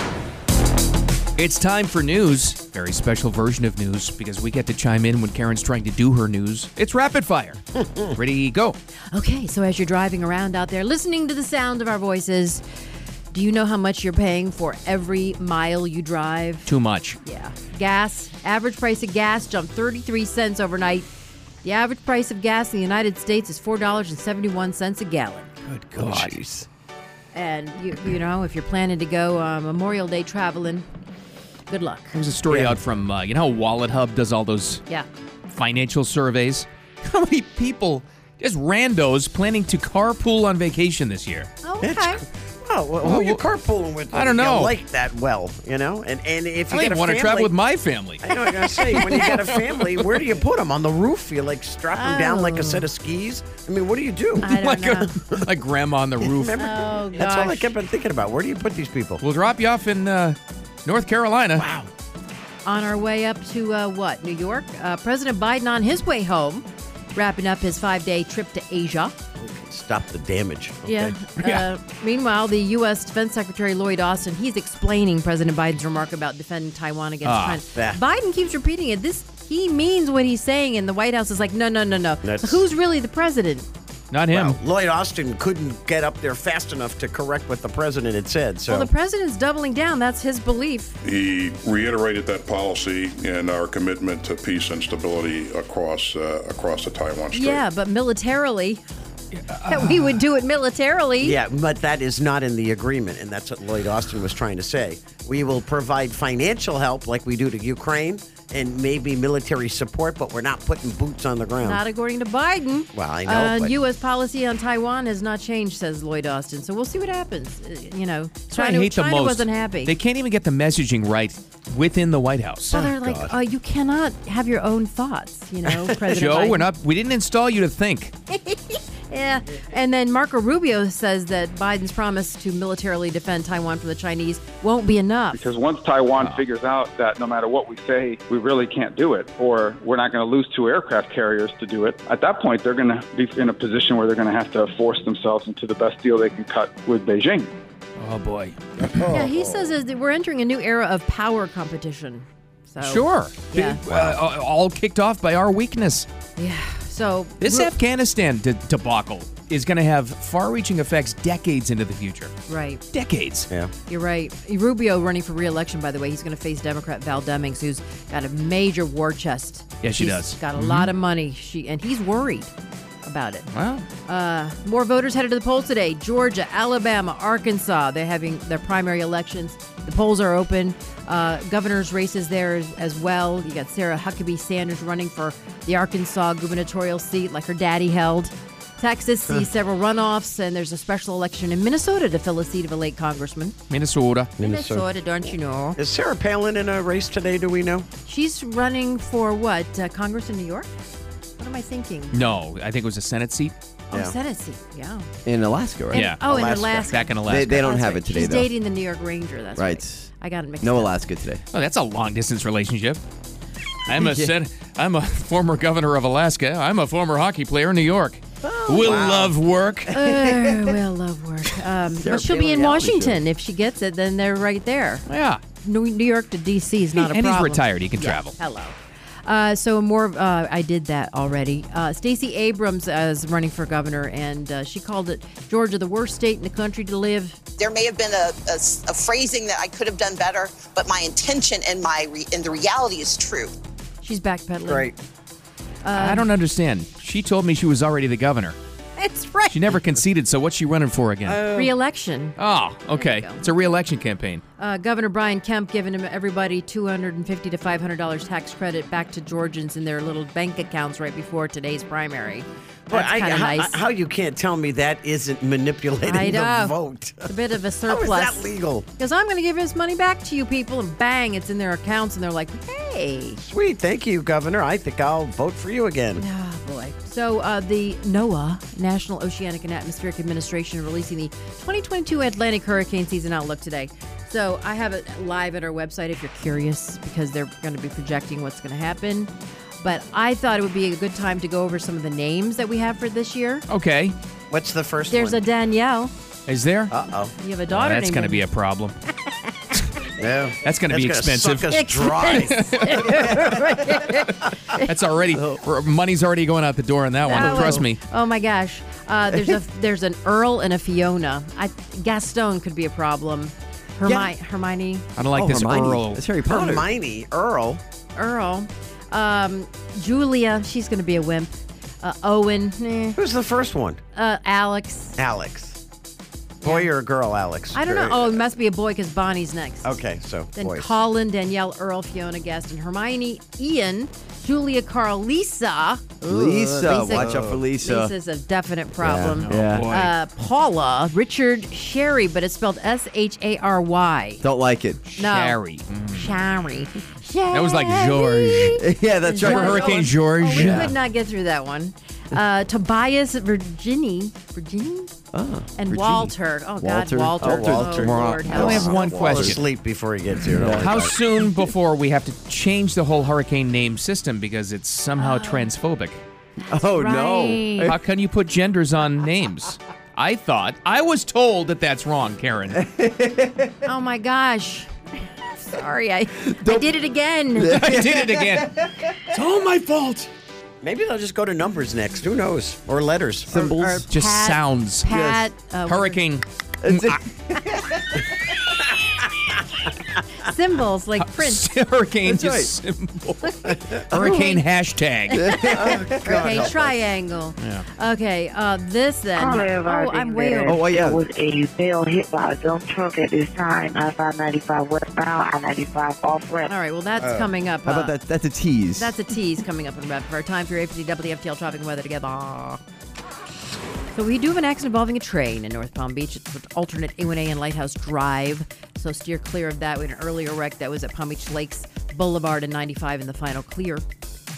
It's time for news. Very special version of news because we get to chime in when Karen's trying to do her news. It's rapid fire. Ready, go. Okay, so as you're driving around out there listening to the sound of our voices, do you know how much you're paying for every mile you drive? Too much. Yeah. Gas, average price of gas jumped 33 cents overnight. The average price of gas in the United States is $4.71 a gallon. Good God. And you, you know, if you're planning to go uh, Memorial Day traveling, good luck. There's a story out from, uh, you know how Wallet Hub does all those Yeah. financial surveys? How many people, just randos, planning to carpool on vacation this year? Oh, okay. That's Oh, well, who are you carpooling with? I don't that you know. like that well, you know, and and if you I got don't a want to travel family- with my family. I know. I gotta say, when you got a family, where do you put them? On the roof? You like strap them down like a set of skis? I mean, what do you do? I like don't A, know. like grandma on the roof. Remember? Oh, That's all I gosh. kept on thinking about. Where do you put these people? We'll drop you off in uh, North Carolina. Wow. on our way up to uh, what New York. Uh, President Biden on his way home, wrapping up his five-day trip to Asia. Stop the damage. okay? Yeah. Uh, meanwhile, the U.S. Defense Secretary Lloyd Austin he's explaining President Biden's remark about defending Taiwan against Ah, China. yeah. Biden keeps repeating it. This he means what he's saying, and the White House is like, no, no, no, no. That's- Who's really the president? Not him. Well, Lloyd Austin couldn't get up there fast enough to correct what the president had said. So Well, the president's doubling down. That's his belief. He reiterated that policy and our commitment to peace and stability across uh, across the Taiwan Strait. Yeah, but militarily, that we would do it militarily. Yeah, but that is not in the agreement, and that's what Lloyd Austin was trying to say. We will provide financial help like we do to Ukraine and maybe military support, but we're not putting boots on the ground. Not according to Biden. Well, I know, Uh, but- U.S. policy on Taiwan has not changed, says Lloyd Austin. So we'll see what happens. Uh, you know, That's what China, I hate the China most. wasn't happy. They can't even get the messaging right within the White House. Oh, so they're like, uh, you cannot have your own thoughts, you know, President Joe, Biden. we're not. We didn't install you to think. Yeah. And then Marco Rubio says that Biden's promise to militarily defend Taiwan from the Chinese won't be enough. Because once Taiwan figures out that no matter what we say, we really can't do it, or we're not going to lose two aircraft carriers to do it, at that point, they're going to be in a position where they're going to have to force themselves into the best deal they can cut with Beijing. Oh boy. Yeah, he says is that we're entering a new era of power competition. So, Oh. Sure. Yeah. Uh, uh, all kicked off by our weakness. Yeah. So This Ru- Afghanistan de- debacle is going to have far-reaching effects decades into the future. right. Decades. yeah. You're right. Rubio running for re-election, by the way. He's going to face Democrat Val Demings, who's got a major war chest. Yeah, she She's does. Mm-hmm. Got a lot of money. She and he's worried about it. Well, Uh, more voters headed to the polls today. Georgia, Alabama, Arkansas. They're having their primary elections. The polls are open. Uh, governor's races there as, as well. You got Sarah Huckabee Sanders running for the Arkansas gubernatorial seat, like her daddy held. Texas sees several runoffs, and there's a special election in Minnesota to fill a seat of a late congressman. Minnesota. Minnesota, don't you know? Is Sarah Palin in a race today? Do we know? She's running for what? Uh, Congress in New York? What am I thinking? Mm, No, I think it was a Senate seat. Oh, Yeah. Senate seat. Yeah. In Alaska, right? Yeah. Oh, in Alaska. Alaska. Back in Alaska. They, they don't That's have right. it today, She's though. dating the New York Ranger. That's right. Right. I got it mixed No up. Alaska today. Oh, that's a long-distance relationship. I'm a sen- I'm a former governor of Alaska. I'm a former hockey player in New York. we'll love work. Oh, Uh, well, love work. Um, but she'll be in Washington if she gets it. Then they're right there. yeah. New, New York to D.C. is not a and he's problem. retired. He can Yeah, travel. Hello. Uh, so more. Uh, I did that already. Uh, Stacey Abrams uh, is running for governor, and uh, she called it Georgia the worst state in the country to live. there may have been a, a s- a phrasing that I could have done better, but my intention and my re- and the reality is true. She's backpedaling. Right. I don't understand. She told me she was already the governor. That's right. She never conceded, so what's she running for again? Re-election. oh, okay. Uh, you go. It's a re-election campaign. Uh, Governor Brian Kemp giving him everybody two hundred and fifty to five hundred dollars tax credit back to Georgians in their little bank accounts right before today's primary. But That's I, kind of how, nice. how you can't tell me that isn't manipulating I know. the vote? It's a bit of a How surplus. is that legal? Because I'm going to give this money back to you people, and bang, it's in their accounts, and they're like, hey. Sweet, thank you, Governor. I think I'll vote for you again. Oh, boy. So, uh, the NOAA, National Oceanic and Atmospheric Administration, releasing the 2022 Atlantic hurricane season outlook today. So, I have it live at our website if you're curious, because they're going to be projecting what's going to happen. But I thought it would be a good time to go over some of the names that we have for this year. Okay. What's the first There's a one? Danielle. Is there? Uh oh. You have a Oh, daughter. that's named going to be a Danielle. problem. No. That's gonna be expensive. Suck us dry. That's already money's already going out the door on that one. Oh, Trust well. me. Oh my gosh. Uh, there's a there's an Earl and a Fiona. I, Gaston could be a problem. Hermi- Yeah. Hermione. I don't like Oh, this Hermione. Earl. That's Harry Potter. Hermione Earl. Earl. Um, Julia, she's going to be a wimp. Uh, Owen, eh. Who's the first one? uh, Alex. Alex. Boy or girl, Alex? I don't know. Very- Oh, it must be a boy because Bonnie's next. Okay, so Then boys. Colin, Danielle, Earl, Fiona, Gaston, Hermione, Ian, Julia, Carl, Lisa. Ooh, Lisa, watch out for Lisa. Lisa's a definite problem. Yeah. Boy. Uh, Paula, Richard, Sherry, but it's spelled S H A R Y. Don't like it. No. Harry. Sherry. That was like George. yeah, that's Remember right. George. Hurricane George? Oh, we Yeah. could not get through that one. Uh, Tobias, Virginie, Virginie, and Virginie. Walter. Oh Ah, Walter. God, Walter. Oh, Walter. Oh, Lord, I only help. have one Fall question. asleep before he gets here. How soon before we have to change the whole hurricane name system because it's somehow transphobic? Oh Right. no. How can you put genders on names? I thought I was told that that's wrong, Karen. Oh my gosh. Sorry, I, I did it again. I did it again. It's all my fault. Oh, Maybe they'll just go to numbers next. Who knows? Or letters. Symbols. Or Just Pat- sounds. Pat, uh, Hurricane. symbols like Prince. Hurricane That's right. just symbol. Hurricane hashtag. Okay, triangle. Okay, uh, this then. Caller oh, I'm way over. Oh, yeah. was a failed hit by a dump truck at this time. I-595 westbound, I-95 off ramp. All right, well, that's coming up. How uh, about that? That's a tease. That's a tease coming up in Rapid Fire. Time for your APD WFTL traffic and weather together. So we do have an accident involving a train in North Palm Beach. It's with alternate A1A and Lighthouse Drive. So steer clear of that. We had an earlier wreck that was at Palm Beach Lakes Boulevard and 95 in the final clear.